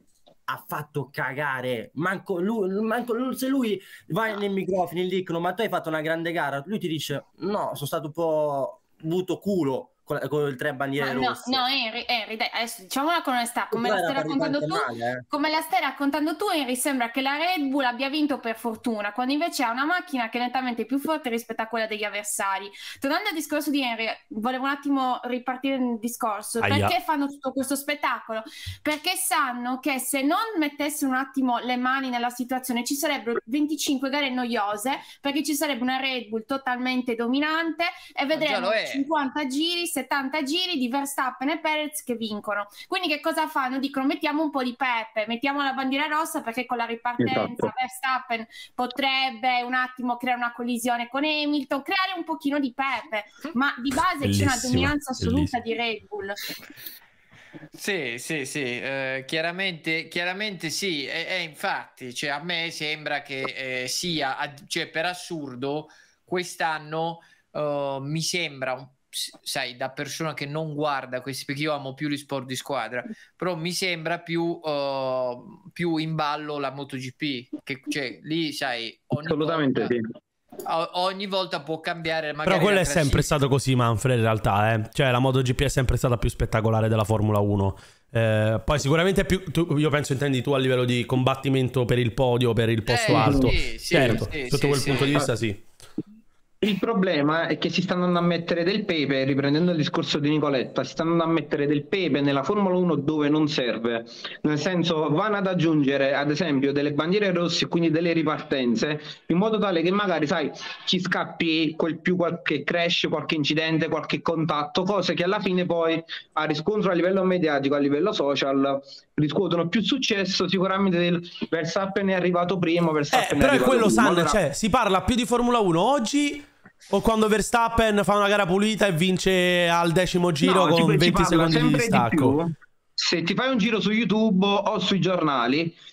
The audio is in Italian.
ha fatto cagare. Manco lui, manco lui, se lui va nei microfoni e dicono: Ma tu hai fatto una grande gara, lui ti dice: No, sono stato un po' avuto culo con, con il tre bandiere no, rosse. No, Henry, Henry dai, adesso diciamola con onestà, come la, stai raccontando tu, male, eh. come la stai raccontando tu, Henry, sembra che la Red Bull abbia vinto per fortuna, quando invece ha una macchina che è nettamente più forte rispetto a quella degli avversari. Tornando al discorso di Henry, volevo un attimo ripartire nel discorso. Aia. Perché fanno tutto questo spettacolo? Perché sanno che se non mettessero un attimo le mani nella situazione ci sarebbero 25 gare noiose, perché ci sarebbe una Red Bull totalmente dominante e vedremo 50 giri, 70 giri di Verstappen e Perez che vincono. Quindi che cosa fanno? Dicono mettiamo un po' di pepe, mettiamo la bandiera rossa perché con la ripartenza esatto. Verstappen potrebbe un attimo creare una collisione con Hamilton, creare un pochino di pepe, ma di base bellissimo, c'è una dominanza assoluta bellissimo. di Red Bull. Sì, sì, sì, eh, chiaramente, chiaramente sì, e, e infatti cioè, a me sembra che eh, sia, cioè, per assurdo, quest'anno uh, mi sembra un sai, da persona che non guarda questi, perché io amo più gli sport di squadra, però mi sembra più, uh, più in ballo la MotoGP, che cioè, lì, sai, assolutamente volta, sì. Ogni volta può cambiare. Però quello è sempre stato così, Manfred. In realtà, eh. cioè la MotoGP è sempre stata più spettacolare della Formula 1. Eh, poi sicuramente più, tu, io penso intendi tu a livello di combattimento per il podio, per il posto eh, alto. Sì, certo, sì, sotto sì, quel punto di vista sì. Il problema è che si stanno andando a mettere del pepe, riprendendo il discorso di Nicoletta, si stanno andando a mettere del pepe nella Formula 1 dove non serve. Nel senso, vanno ad aggiungere, ad esempio, delle bandiere rosse, quindi delle ripartenze, in modo tale che magari, sai, ci scappi quel più qualche crash, qualche incidente, qualche contatto, cose che alla fine poi a riscontro a livello mediatico, a livello social, riscuotono più successo. Sicuramente del Verstappen è arrivato prima, Verstappen eh, però è, è quello, San, cioè, si parla più di Formula 1 oggi o quando Verstappen fa una gara pulita e vince al decimo giro no, con 20 secondi di distacco. Di Se ti fai un giro su YouTube o sui giornali,